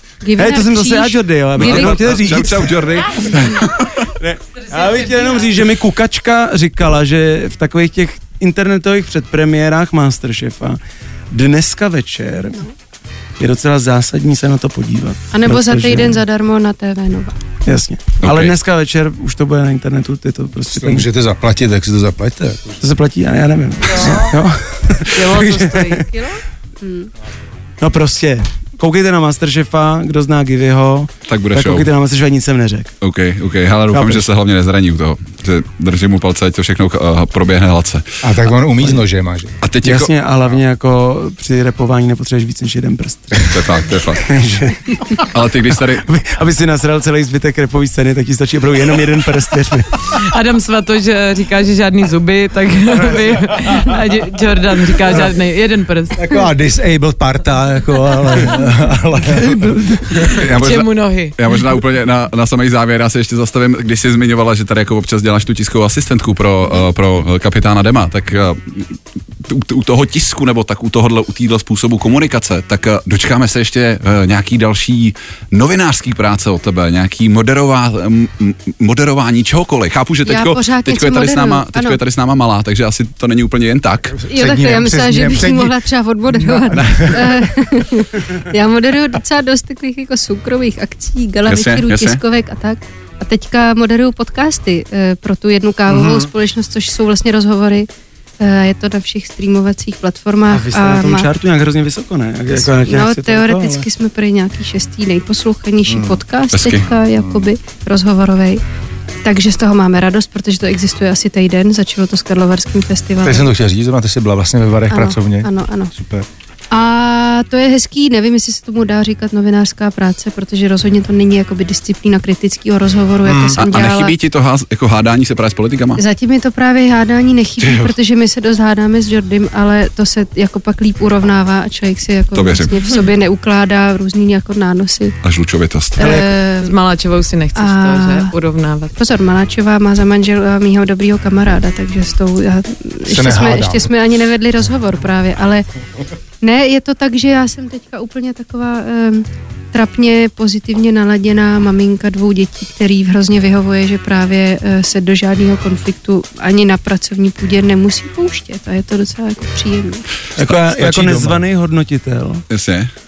Hej, to jsem zase já, Jordy, jo, já bych Kdyby- jenom chtěl Čau, říct. čau, Jordy. Já bych chtěl jenom říct, že mi kukačka říkala, že v takových těch internetových předpremiérách Masterchefa dneska večer je docela zásadní se na to podívat. A nebo za protože- týden zadarmo na TV Nova. Jasně. Ok. Okay. Ale dneska večer už to bude na internetu, ty to prostě To ten, můžete zaplatit, tak si to zaplaťte. to se platí, já, já nevím. Jo. Kilo to stojí. Kilo? No prostě, koukejte na Masterchefa, kdo zná Giviho, Tak bude tak show. koukejte na Masterchefa, nic jsem neřekl. OK, OK, ale doufám, Chápeš. že se hlavně nezraní u toho. že držím mu palce, ať to všechno uh, proběhne hladce. A tak on umí s nožema, že? A teď Jasně, a hlavně jako při repování nepotřebuješ víc než jeden prst. jako, to je fakt, to je fakt. Takže, Ale ty, když tady, aby, aby si nasral celý zbytek repový scény, tak ti stačí opravdu jenom jeden prst, věř mi. Adam Svatoš eh, říká, že žádný zuby, tak vy, a J- Jordan říká žádný, jeden prst. Taková disabled parta, jako, ale, ale já K možná, Čemu nohy? já možná úplně na, na samý závěr, já se ještě zastavím, když jsi zmiňovala, že tady jako občas děláš tu tiskovou asistentku pro, Mhm. uh, pro eh, kapitána Dema, tak uh, u, u toho tisku nebo tak u tohohle, u týhle způsobu komunikace, tak uh, dočkáme se ještě uh, nějaký další novinářský práce od tebe, nějaký moderová, m, m- moderování čehokoliv. Chápu, že Já teďko, pořád teďko, je, něco tady s náma, moderuju, teďko ano. je tady s náma malá, takže asi to není úplně jen tak. Jo, tak já myslela, že bych ji mohla třeba odmoderovat. No, Eh, já moderuju docela dost takových jako soukromých akcí, gala Jasně, večerů, jasně. tiskovek a tak. A teďka moderuju podcasty eh, pro tu jednu kávovou Mhm. mm-hmm. společnost, což jsou vlastně rozhovory. Eh, je to na všech streamovacích A platformách. vy jste na tom má- čártu nějak hrozně vysoko, ne? Jak, jako, jak No, nechci to teoreticky jako, jsme prý nějaký šestý nejposlouchanější hmm. podcast Hezky. teďka, jakoby rozhovorový. Takže z toho máme radost, protože to existuje asi týden, začalo to s Karlovarským festivalem. Tady jsem to chtěl říct, zrovna ty jsi byla vlastně ve varech ano, pracovně. Ano, ano. Super. A to je hezký, nevím, jestli se tomu dá říkat novinářská práce, protože rozhodně to není jakoby disciplína kritického rozhovoru, jako A, jsem Hmm. a dělala. nechybí ti to ház, jako hádání se právě s politikama? Zatím mi to právě hádání nechybí, protože my se dost hádáme s Jordym, ale to se jako pak líp urovnává a člověk si jako To věřím. vlastně v sobě neukládá různý jako nánosy. A žlučovitost. Eh, S Maláčovou si nechceš A- to, že urovnávat. Pozor, Maláčová má za manžela mýho dobrýho kamaráda, takže s tou... Já, ještě, jsme, nehádám. ještě jsme ani nevedli rozhovor právě, ale ne, je to tak, že já jsem teďka úplně taková um, trapně pozitivně naladěná maminka dvou dětí, který hrozně vyhovuje, že právě eh, se do žádného konfliktu ani na pracovní půdě nemusí pouštět a je to docela jako příjemné. jako, Stačí jako doma. nezvaný hodnotitel, Jasně.